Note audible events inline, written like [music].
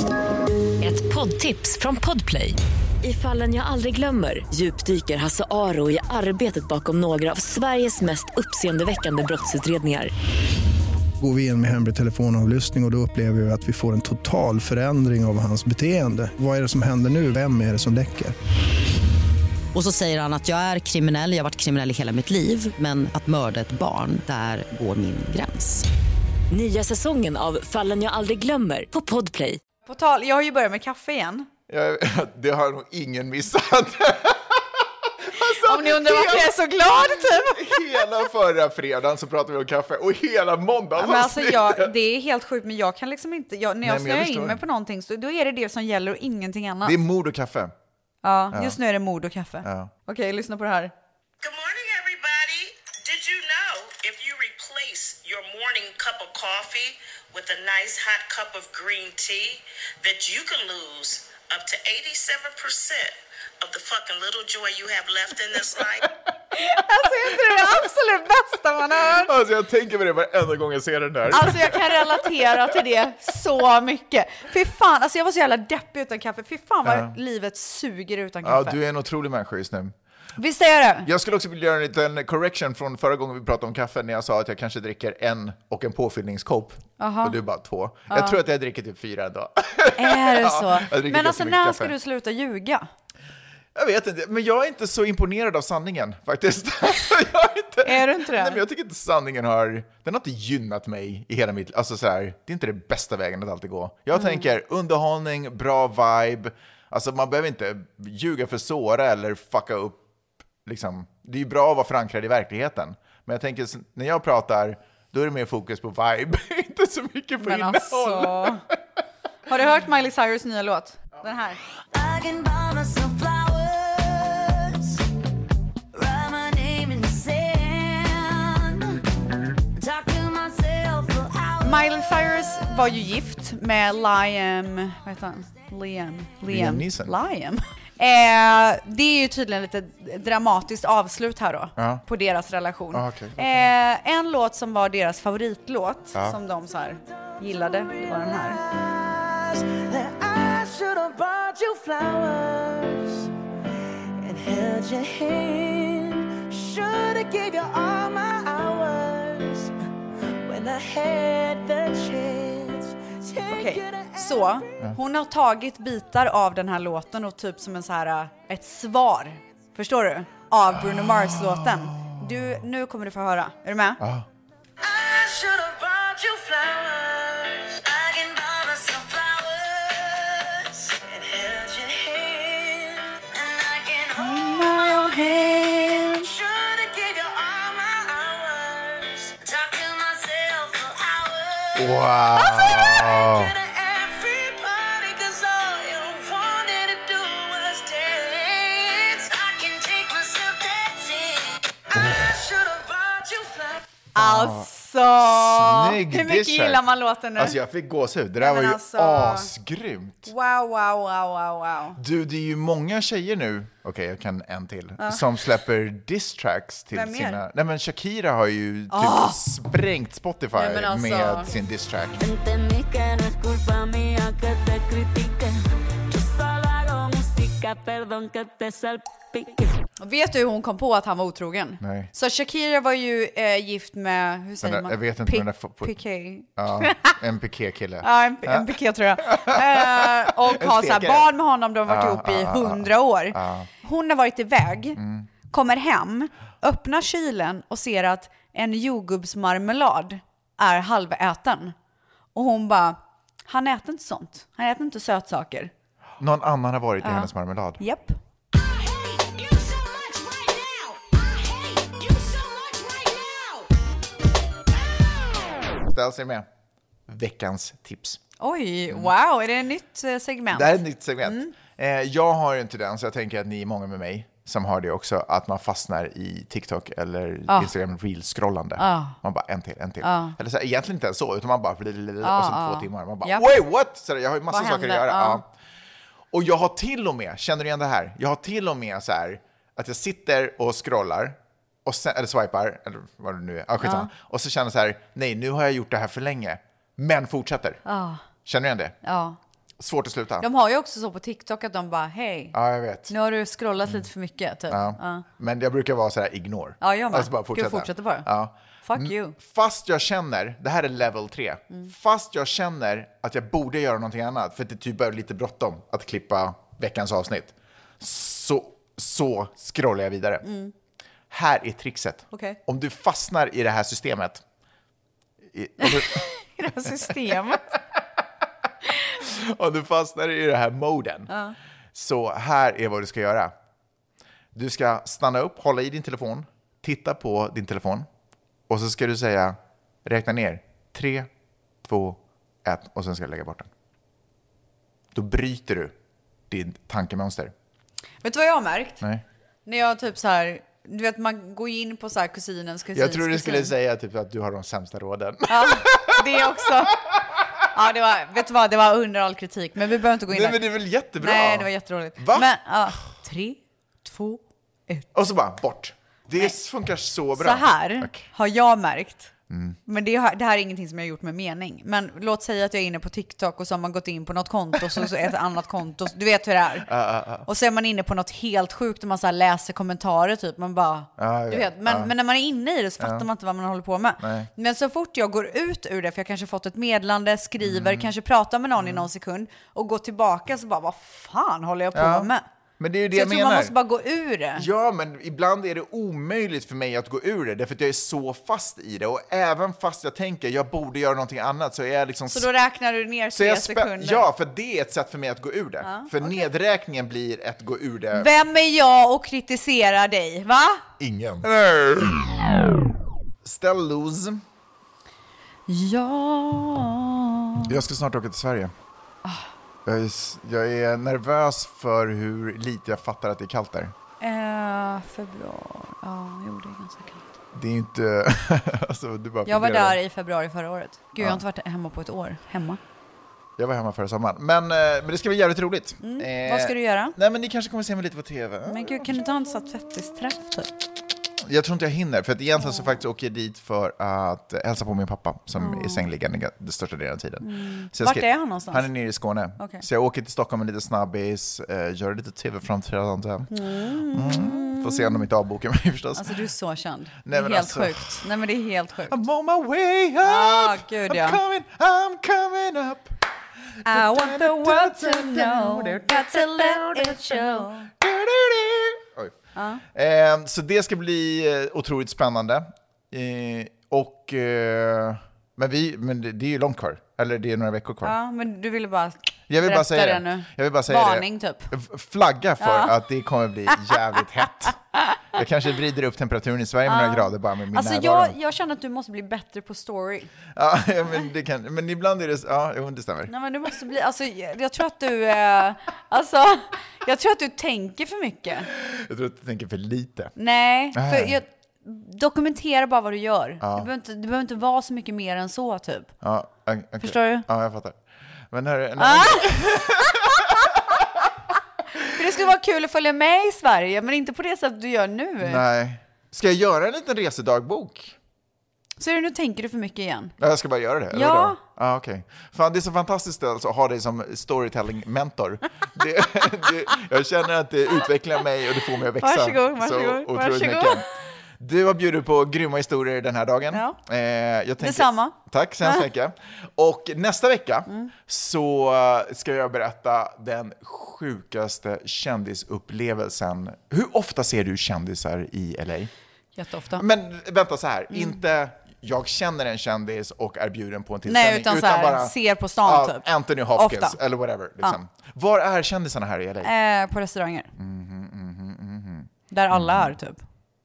Ett poddtips från Podplay. I fallen jag aldrig glömmer djupdyker Hasse Aro i arbetet bakom några av Sveriges mest uppseendeväckande brottsutredningar. Går vi in med hemlig telefonavlyssning och, och då upplever vi att vi får en total förändring av hans beteende. Vad är det som händer nu? Vem är det som läcker? Och så säger han att jag är kriminell, jag har varit kriminell i hela mitt liv men att mörda ett barn, där går min gräns. Nya säsongen av Fallen jag aldrig glömmer på Podplay. På tal, jag har ju börjat med kaffe igen. Jag, [laughs] det har nog ingen missat. Alltså, Om ni undrar varför jag är så glad typ. Hela förra fredagen så pratade vi om kaffe och hela måndagen Men alltså jag, det är helt sjukt men jag kan liksom inte, jag, när Nej, jag men jag snöar förstår. in mig på någonting så då är det det som gäller och ingenting annat. Det är mord och kaffe. ja, Ja. just nu är det mod och kaffe. Ja. Okej, lyssna på det här. [laughs] Did you know if you replace your morning cup of coffee with a nice hot cup of green tea, that you can lose up to 87% of the fucking little joy you have left in this life? Alltså är inte det det absolut bästa man har hört? Alltså jag tänker på det varenda gång jag ser den där. Alltså jag kan relatera till det så mycket. Fy fan, alltså jag var så jävla deppig utan kaffe. Fy fan vad Ja. livet suger utan Ja, kaffe. du är en otrolig människa just nu. Visst är det? Jag skulle också vilja göra en liten correction från förra gången vi pratade om kaffe när jag sa att jag kanske dricker en och en påfyllningskopp. Aha. Och du bara två. Ja. Jag tror att jag dricker typ fyra ändå. Är det Ja, så? jag dricker Men alltså jättemycket när kaffe. ska du sluta ljuga? Jag vet inte, men jag är inte så imponerad av sanningen faktiskt. Är du inte det? Nej, men jag tycker inte sanningen har, den har inte gynnat mig i hela mitt Alltså så här, det är inte den bästa vägen att alltid gå. Jag Mm. tänker underhållning, bra vibe. Alltså man behöver inte ljuga för att såra eller fucka upp. Liksom. Det är ju bra att vara förankrad i verkligheten. Men jag tänker, s- när jag pratar, då är det mer fokus på vibe. [laughs] inte så mycket på Men innehåll. alltså... Har du hört Miley Cyrus nya låt? Den här. I can buy myself flowers, write my name in the sand, talk to myself for hours. Miley Cyrus var ju gift med Liam... Vad heter han? Liam? Liam Neeson. Liam. Eh, det är ju tydligen lite dramatiskt avslut här då, Ja. på deras relation. Ah, okej. Eh, en låt som var deras favoritlåt, Ja. som de så här gillade, det var den här. That I should have bought you flowers and held your hand. Should have gave you all my hours when I had the chance. Take Okej, you to så hon har tagit bitar av den här låten och typ som en så här, eh, ett svar, förstår du? Av Bruno Mars-låten. Du, nu kommer du få höra. Är du med? I should have bought you flowers. I can buy myself flowers and held your hand. And I can hold my own hand. Should have gave you all my hours. Talk Wow! Oh, Alltså, "Oh, Alltså, Snygg hur mycket diss här. gillar man låten nu? Alltså jag fick gåshud. Det där Nej, var men ju alltså- asgrymt. Wow, wow, wow, wow, wow. Du, det är ju många tjejer nu, okej jag kan en till, Ja. som släpper distracks till Vem mer? sina... Nej men Shakira har ju typ Ah! sprängt Spotify Nej, men alltså. med sin distrack. Entendí que no es culpa mía que te critique. Yo solo hago música, perdón que te salpique. Vet du hur hon kom på att han var otrogen? Nej. Så Shakira var ju eh, gift med, hur Den säger där, man? jag vet inte Pi- vem den där... Piqué. Ja, en Piqué-kille. [laughs] Ja, en, en piké tror jag. Eh, [laughs] och En har så här stekare. barn med honom, de har varit Ja, ihop i ja, ja, ja. hundra år. Ja. Hon har varit iväg, Mm. kommer hem, öppnar kylen och ser att en jordgubbsmarmelad är halväten. Och hon bara, han äter inte sånt. Han äter inte sötsaker. Någon annan har varit Ja. i hennes marmelad. Japp. Mm. Ställ sig med. Veckans tips. Oj, Mm. wow, är det ett nytt eh, segment? Mm. Det här är ett nytt segment. Eh, jag har ju en tendens, jag tänker att ni är många med mig som har det också, att man fastnar i TikTok eller Ah. Instagram Reels-scrollande. Ah. Man bara en till, en till. Ah. Eller så här, egentligen inte ens så, utan man bara blablabla, Ah, och sen ah. två timmar. Man bara Japp. wait what? Så här, jag har ju massa Vad saker att hände? göra. Ah. Ja. Och jag har till och med, känner du igen det här? Jag har till och med så här, att jag sitter och scrollar, och sen, eller swipar, eller vad det nu är, ah, skitsamma. och så känner jag så här, nej nu har jag gjort det här för länge, men fortsätter. Ah, Känner du igen det? ja. Svårt att sluta. De har ju också så på TikTok att de bara, hej, Ja, jag vet. nu har du scrollat lite för mycket. Typ. Mm. Ja. Ja. Men jag brukar vara så här ignore. Ja, jag med. Alltså bara Gud, fortsätta. fortsätter bara. Ja. Mm. Fuck you. [laughs] Fast jag känner, det här är level 3, Mm. fast jag känner att jag borde göra någonting annat, för att det typ är lite bråttom att klippa veckans avsnitt, så, så scrollar jag vidare. Mm. Här är trixet. Okej. Om du fastnar i det här systemet, i, om, du, I det här systemet. om du fastnar i det här moden, Ja. Så här är vad du ska göra. Du ska stanna upp, hålla i din telefon, titta på din telefon och så ska du säga räkna ner. tre, två, ett och sen ska du lägga bort den. Då bryter du ditt tankemönster. Vet du vad jag har märkt? Nej. När jag typ så här, du vet man går ju in på så här kusinens kusins Jag tror du skulle kusin. säga typ att du har de sämsta råden. Ja, det också. Ja, det var, vet du vad, det var under all kritik, men vi behöver inte gå in Nej där. men det är väl jättebra? Nej, det var jätteroligt. Va? Men, ja, tre, två, Och så bara bort. Det funkar så bra. Så här har jag märkt. Mm. Men det, har- det här är ingenting som jag har gjort med mening. Men låt säga att jag är inne på TikTok och så har man gått in på något konto så, så ett annat konto. Du vet hur det är. Ja, ja, ja. Och så är man inne på något helt sjukt och man så här läser kommentarer typ. Man bara, Ja, jag du vet. vet. Men, Ja. men när man är inne i det så fattar Ja. man inte vad man håller på med. Nej. Men så fort jag går ut ur det, för jag kanske fått ett meddelande, skriver, Mm. kanske pratar med någon i någon sekund och går tillbaka så bara, vad fan håller jag på Ja. med? Men det är ju det så jag jag tror man menar. måste bara gå ur det. Ja, men ibland är det omöjligt för mig att gå ur det, därför att jag är så fast i det. Och även fast jag tänker jag borde göra någonting annat så är jag liksom... Så då räknar du ner så tre jag spä- sekunder. Ja, för det är ett sätt för mig att gå ur det. Ja, för nedräkningen blir ett gå ur det... Vem är jag och kritiserar dig? Va? Ingen. Ställ loose. Ja. Jag ska snart åka till Sverige. Jag är, s- jag är nervös för hur lite jag fattar att det är kallt där. Eh, februari. Ja, jo det är ganska kallt. Det är ju inte... [laughs] alltså, du bara Jag var funderar. där i februari förra året. Gud, jag Ja. har inte varit hemma på ett år. Hemma. Jag var hemma förra sommaren. Men, eh, men det ska bli jävligt roligt. Eh, Mm. Vad ska du göra? Nej, men ni kanske kommer se mig lite på TV. Men gud, kan du ta en sån här tvättisträff typ? Jag tror inte jag hinner, för att egentligen så faktiskt åker jag dit för att hälsa på min pappa som Åh. är sängliggande den största delen av tiden. Mm. Så jag Vart ska- är han någonstans? Han är nere i Skåne. Okej. Så jag åker till Stockholm med lite snabbis, eh, gör lite tv-framträdande. Mm. Får se om de inte avbokar mig [laughs] förstås. Alltså du är så känd. Det Nej, är men helt alltså- sjukt. Nej men det är helt sjukt. I'm on my way up! Ah, gud, ja. I'm coming, I'm coming up! I want the world to know, got to let it show. Oj. Ja. Eh, så det ska bli eh, otroligt spännande. Eh, och, eh, men vi, men det, det är ju långt kvar. Eller det är några veckor kvar. Ja, men du ville bara Jag vill bara berätta säga det. nu. Jag vill bara säga det. Varning typ. F- Flagga för Ja. [laughs] att det kommer bli jävligt hett. Jag kanske vrider upp temperaturen i Sverige med Ja. några grader bara med min alltså närvaro. jag, jag känner att du måste bli bättre på story. Ja, [laughs] men, det kan, men ibland är det... Ja, jo, det stämmer. Nej men du måste bli, alltså jag jag tror att du, eh, alltså jag tror att du tänker för mycket. Jag tror att du tänker för lite. Nej, för Nej. jag, dokumentera bara vad du gör. Ja. Du, behöver inte, du behöver inte vara så mycket mer än så typ. Ja, o- okej. Förstår du? Ja, jag fattar. Men hörru, nej, Ah! För det skulle vara kul att följa med i Sverige, men inte på det sätt du gör nu. men- nej. Ska jag göra en liten resedagbok? Så är det, nu tänker du för mycket igen. Ja, Jag ska bara göra det? eller Ja. vadå? Ja, okej. Fan, det är så fantastiskt alltså, att ha dig som storytelling-mentor. [laughs] Det, det, jag känner att det utvecklar mig och det får mig att växa. Varsågod, så varsågod, otroligt varsågod. mycket. Du har bjudit på grymma historier den här dagen. Ja. Eh, jag tänker, Detsamma. Mm. Tack så hemskt Ja. mycket. Och nästa vecka så eh, ska jag berätta den sjukaste kändisupplevelsen. Hur ofta ser du kändisar i LA? Jätteofta. Men vänta så här, Mm. inte jag känner en kändis och är bjuden på en tillställning. Nej, utan så här, ser på stan, ja, typ. Anthony Hopkins Ofta. eller whatever. Liksom. Var är kändisarna här i LA? Eh, på restauranger. Mhm, mhm, mhm. Där alla är typ.